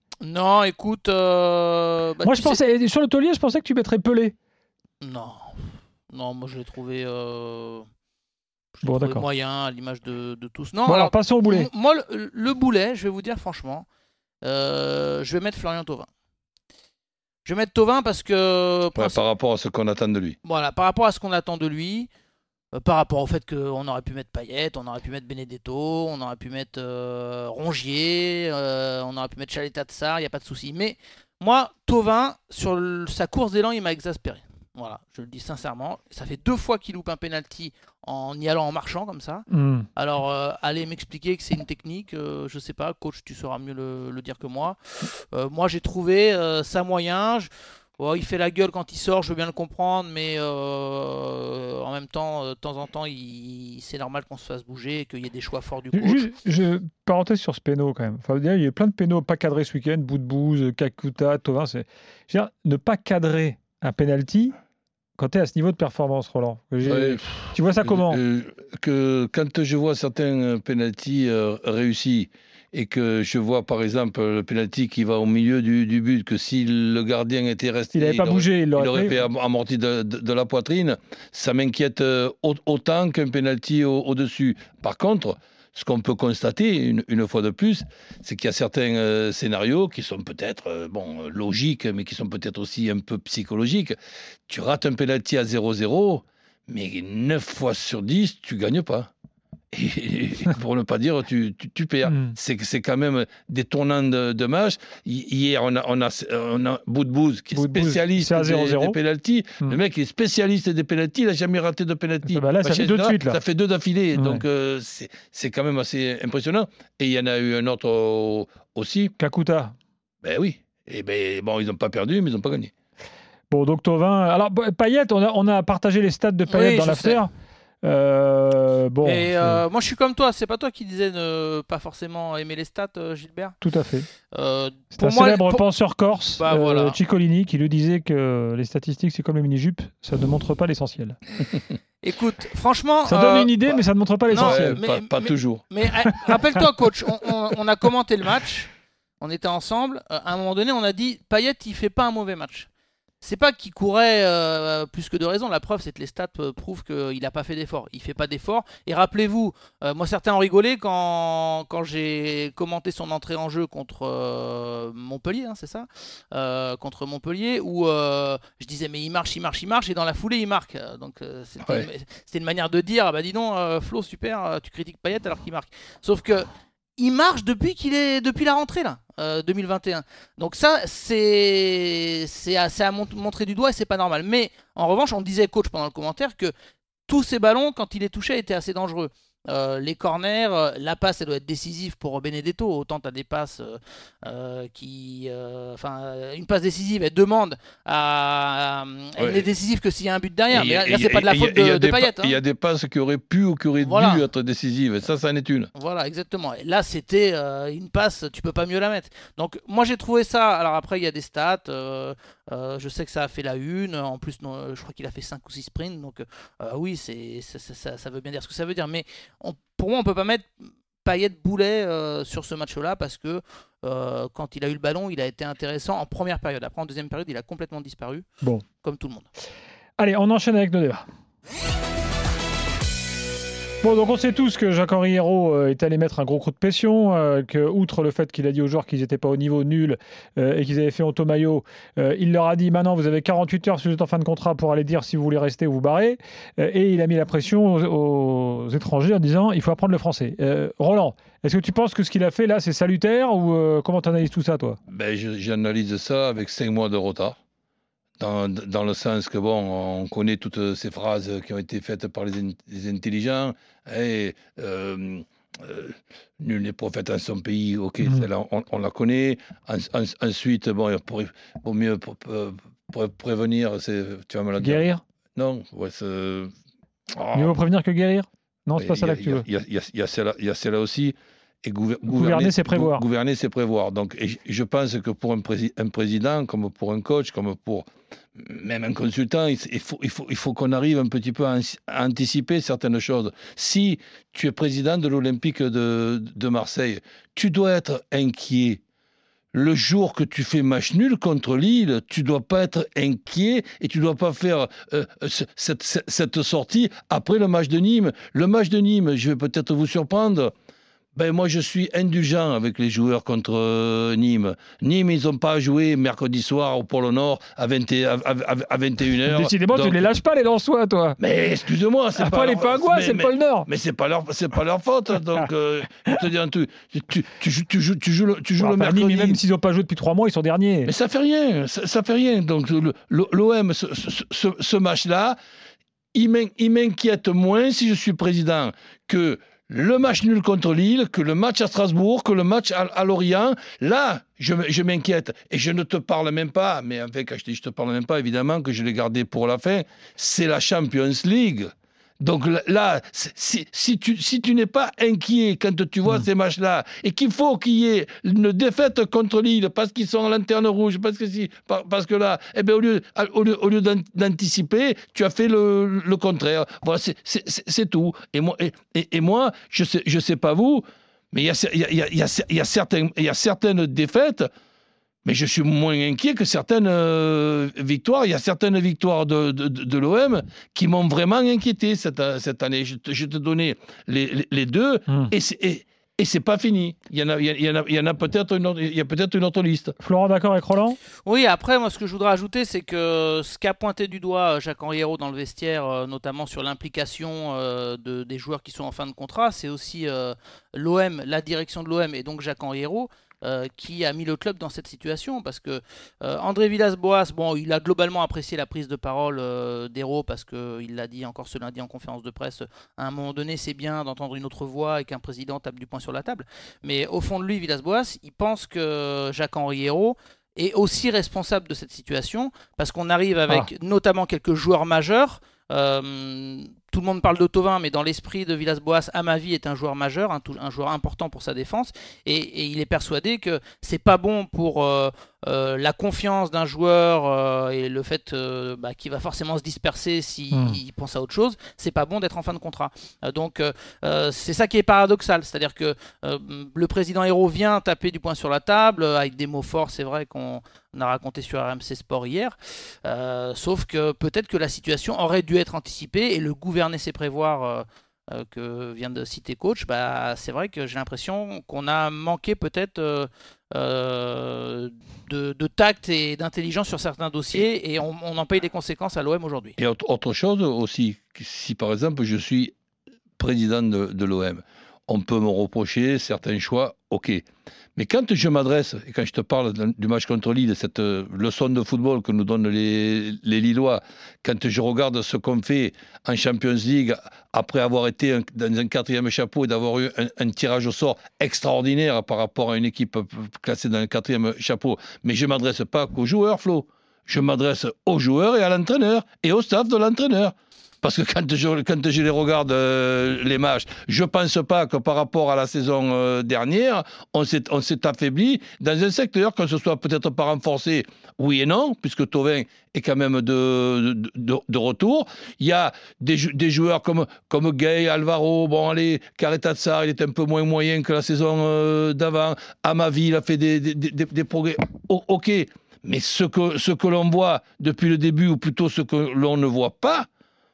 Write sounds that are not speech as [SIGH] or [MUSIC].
Non, écoute. euh, bah, Moi, je sais- pensais, sur le taulier, je pensais que tu mettrais Pelé. Non. Non, moi je l'ai trouvé. euh, je Bon, trouvé d'accord. moyen à l'image de, de tous. Non, Bon, alors, alors, passons au boulet. moi, le, le boulet, je vais vous dire franchement, euh, je vais mettre Florian Thauvin. Je vais mettre Thauvin parce que. ouais, par rapport à ce qu'on attend de lui. Voilà, par rapport à ce qu'on attend de lui, euh, par rapport au fait qu'on aurait pu mettre Payet, on aurait pu mettre Benedetto, on aurait pu mettre euh, Rongier, euh, on aurait pu mettre Chaleta Tsar, il n'y a pas de souci. Mais moi, Tovin, sur le- sa course d'élan, il m'a exaspéré. Voilà, je le dis sincèrement. Ça fait deux fois qu'il loupe un penalty en y allant en marchant comme ça. Hmm. Alors, euh, allez m'expliquer que c'est une technique, euh, je sais pas, coach, tu sauras mieux le, le dire que moi. Euh, moi, j'ai trouvé euh, ça moyen. Je- bon, il fait la gueule quand il sort, je veux bien le comprendre, mais en même temps, de temps en temps, il, c'est normal qu'on se fasse bouger et qu'il y ait des choix forts du coach. Je, parenthèse sur ce péno quand même. Enfin, il y a eu plein de pénos pas cadrés ce week-end. Bout de bouse, Kakuta, Tovin. C'est... Ne pas cadrer un penalty quand tu es à ce niveau de performance, Roland. Ouais, Tu vois ça comment? Euh, que quand je vois certains penalties euh, réussis et que je vois par exemple le penalty qui va au milieu du, du but, que si le gardien était resté, Il n'avait pas bougé, il il aurait fait am- amorti de, de- de la poitrine, ça m'inquiète euh, au- autant qu'un penalty au- au-dessus. Par contre, ce qu'on peut constater une, fois de plus, c'est qu'il y a certains euh, scénarios qui sont peut-être euh, bon, logiques, mais qui sont peut-être aussi un peu psychologiques. Tu rates un penalty à 0-0, mais 9 fois sur 10, tu gagnes pas. Et, pour ne pas dire, tu, tu, tu perds. Mm. C'est que c'est quand même des tournants de, de match. Hi- Hier, on a, on a, on a Boudbouz qui est Boudbouz, spécialiste des, 0-0. des pénaltys. Mm. Le mec est spécialiste des pénaltys, il n'a jamais raté de pénalty. Ah bah là, ça fait deux de suite, là. Ça fait deux d'affilée. Ouais. Donc, euh, c'est c'est quand même assez impressionnant. Et il y en a eu un autre au- aussi. Kakuta. Ben oui. Et ben, bon, ils n'ont pas perdu, mais ils n'ont pas gagné. Bon, donc Tovin. Alors, Payet, on a, on a partagé les stats de Payet Oui, dans l'after. Euh, bon, Et euh, moi, je suis comme toi. C'est pas toi qui disais ne pas forcément aimer les stats, euh, Gilbert. tout à fait. Euh, C'est un moi, célèbre pour- penseur corse, Bah, euh, voilà. Ciccolini, qui lui disait que les statistiques, c'est comme les mini-jupes, ça ne montre pas l'essentiel. [LAUGHS] Écoute, franchement, Ça euh, donne une idée, mais ça ne montre pas l'essentiel. Pas, pas mais- toujours. Mais euh, rappelle-toi, coach, on, on- on a commenté le match, on était ensemble. à un moment donné, on a dit Payet, il fait pas un mauvais match. C'est pas qu'il courait euh, plus que de raison. La preuve, c'est que les stats euh, prouvent qu'il n'a pas fait d'effort. Il fait pas d'effort. Et rappelez-vous, euh, moi certains ont rigolé quand, quand j'ai commenté son entrée en jeu contre Montpellier, hein, c'est ça? Contre Montpellier, où je disais mais il marche, il marche, il marche, et dans la foulée il marque. Donc c'était Ouais. une, manière de dire, ah bah dis donc, Flo, super, tu critiques Payet alors qu'il marque. Sauf que il marche depuis qu'il est depuis la rentrée là, euh, 2021. Donc ça c'est c'est à, montrer du doigt et c'est pas normal. Mais en revanche, on disait coach pendant le commentaire que tous ces ballons quand il est touché étaient assez dangereux. Euh, les corners, euh, la passe elle doit être décisive pour Benedetto. Autant tu as des passes euh, qui. Enfin, une passe décisive, elle demande à. Elle Ouais. n'est décisive que s'il y a un but derrière. Et- Mais là, et- là, c'est pas de la et- faute et il y a de, Payet. Il y hein. a des passes qui auraient pu ou qui auraient Voilà. dû être décisives. Ça, ça en est une. Voilà, exactement. Et là, c'était une passe, tu peux pas mieux la mettre. Donc, moi, j'ai trouvé ça. Alors, après, il y a des stats. Euh, euh, je sais que ça a fait la une. En plus, non, je crois qu'il a fait 5 ou 6 sprints. Donc, euh, oui, c'est, ça, ça- ça- ça veut bien dire ce que ça veut dire. Mais on- pour moi, on peut pas mettre Payet Boulet euh, sur ce match-là parce que euh, quand il a eu le ballon, il a été intéressant en première période. Après, en deuxième période, il a complètement disparu. Bon. Comme tout le monde. Allez, on enchaîne avec nos débats. Bon, donc on sait tous que Jacques-Henri Hérault euh, est allé mettre un gros coup de pression, euh, que outre le fait qu'il a dit aux joueurs qu'ils n'étaient pas au niveau nul euh, et qu'ils avaient fait auto maillot, il leur a dit maintenant vous avez 48 heures si vous êtes en fin de contrat pour aller dire si vous voulez rester ou vous barrer. Et il a mis la pression aux, aux étrangers en disant il faut apprendre le français. Roland, est-ce que tu penses que ce qu'il a fait là c'est salutaire ou comment tu analyses tout ça toi? Ben, j'analyse ça avec cinq mois de retard. Dans, dans le sens que, bon, on connaît toutes ces phrases qui ont été faites par les, in- les intelligents. Et, euh, euh, nul n'est prophète en son pays, ok, Mhm. celle-là, on, on la connaît. En- en- ensuite, bon, pour, pour mieux pour- pour- pour prévenir, c'est, tu vas me la dire. Guérir? Non, ouais, Mieux vaut prévenir que guérir? Non, c'est pas ça là que tu veux. Il y a, a- a celle-là aussi. Et gouver- Gouverner, c'est prévoir. gou- Gouverner, c'est prévoir. Donc, et je, pense que pour un, prési- un président, comme pour un coach, comme pour même un consultant, il, il faut, il faut, il faut qu'on arrive un petit peu à, anticiper certaines choses. Si tu es président de l'Olympique de, de Marseille, tu dois être inquiet. Le jour que tu fais match nul contre Lille, tu dois pas être inquiet et tu dois pas faire euh, ce- cette, cette- cette sortie après le match de Nîmes. Le match de Nîmes, je vais peut-être vous surprendre. Ben moi, je suis indulgent avec les joueurs contre euh, Nîmes. Nîmes, ils n'ont pas joué mercredi soir au Pôle Nord à, 20 et- à, à- à 21h. Décidément, tu ne les lâches pas les Lensois, toi. Mais excuse-moi, c'est Après pas les leur- pingouins, mais- c'est le mais- pôle Nord. mais c'est pas leur, c'est pas leur faute. Donc, [LAUGHS] euh, je te dis un truc. Tu, tu, joues, tu joues, tu joues le, tu joues le Enfin, Nîmes, mercredi. même s'ils n'ont pas joué depuis trois mois, ils sont derniers. Mais ça fait rien, ça, ça fait rien. Donc l'OM, ce, ce- ce- ce match-là, il m'inquiète moins si je suis président que le match nul contre Lille, que le match à Strasbourg, que le match à, Lorient. Là, je, m'inquiète. Et je ne te parle même pas, mais en fait, quand je je te parle même pas, évidemment que je l'ai gardé pour la fin, c'est la Champions League. Donc là- si, si tu, si tu n'es pas inquiet quand tu vois Mm. ces matchs-là, et qu'il faut qu'il y ait une défaite contre Lille parce qu'ils sont en lanterne rouge, parce que, si, par- parce que là, eh au lieu, au lieu, au lieu d'an- d'anticiper, tu as fait le, le contraire. Voilà, c'est- tout. Et moi, et, et- et moi je ne sais, je sais pas vous, mais il y a, y a- y a- y a certaines défaites mais je suis moins inquiet que certaines euh, victoires. Il y a certaines victoires de, de, l'OM qui m'ont vraiment inquiété cette, cette année. Je te, je te donnais les, les, les deux Hmm. et c'est, et, et c'est pas fini. Il y en a, il y en a, il y en a peut-être une autre, il y a peut-être une autre liste. Florent, d'accord avec Roland? Oui, après, moi, ce que je voudrais ajouter, c'est que ce qu'a pointé du doigt euh, Jacques-Henri Hérault dans le vestiaire, euh, notamment sur l'implication euh, de, des joueurs qui sont en fin de contrat, c'est aussi euh, l'OM, la direction de l'OM et donc Jacques-Henri Hérault. Euh, qui a mis le club dans cette situation parce que euh, André Villas-Boas, bon, il a globalement apprécié la prise de parole euh, d'Hérault parce qu'il l'a dit encore ce lundi en conférence de presse. À un moment donné, c'est bien d'entendre une autre voix et qu'un président tape du poing sur la table. Mais au fond de lui, Villas-Boas, il pense que Jacques-Henri Hérault est aussi responsable de cette situation parce qu'on arrive avec notamment quelques joueurs majeurs. Tout le monde parle de Tovin, mais dans l'esprit de Villas-Boas, à ma vie, est un joueur majeur, un, un joueur important pour sa défense. Et, il est persuadé que c'est pas bon pour euh, euh, la confiance d'un joueur euh, et le fait bah, qu'il va forcément se disperser s'il hmm. pense à autre chose. C'est pas bon d'être en fin de contrat. donc c'est ça qui est paradoxal, c'est-à-dire que le président Hérault vient taper du poing sur la table avec des mots forts. C'est vrai qu'on a raconté sur RMC Sport hier. sauf que peut-être que la situation aurait dû être anticipée et le gouverner ses prévoir euh, que vient de citer coach, bah, c'est vrai que j'ai l'impression qu'on a manqué peut-être euh, euh, de, tact et d'intelligence sur certains dossiers et on, en paye des conséquences à l'OM aujourd'hui. Et autre chose aussi, si par exemple je suis président de, de l'OM, on peut me reprocher certains choix, ok. Mais quand je m'adresse, et quand je te parle du match contre Lille, cette euh, leçon de football que nous donnent les, Lillois, quand je regarde ce qu'on fait en Champions League, après avoir été dans un quatrième chapeau et d'avoir eu un, tirage au sort extraordinaire par rapport à une équipe classée dans le quatrième chapeau, mais je ne m'adresse pas qu'aux joueurs, Flo. Je m'adresse aux joueurs et à l'entraîneur et au staff de l'entraîneur. Parce que quand je, quand je les regarde, euh, les matchs, je pense pas que par rapport à la saison euh, dernière, on s'est affaibli dans un secteur, que ce soit peut-être pas renforcé, oui et non, puisque Tovin est quand même de, de, retour. Il y a des, joueurs comme, comme Gay, Alvaro, bon allez, Caretatsar, il est un peu moins moyen que la saison euh, d'avant. Amavi, il a fait des, des, des progrès. ok, mais ce que, ce que l'on voit depuis le début, ou plutôt ce que l'on ne voit pas,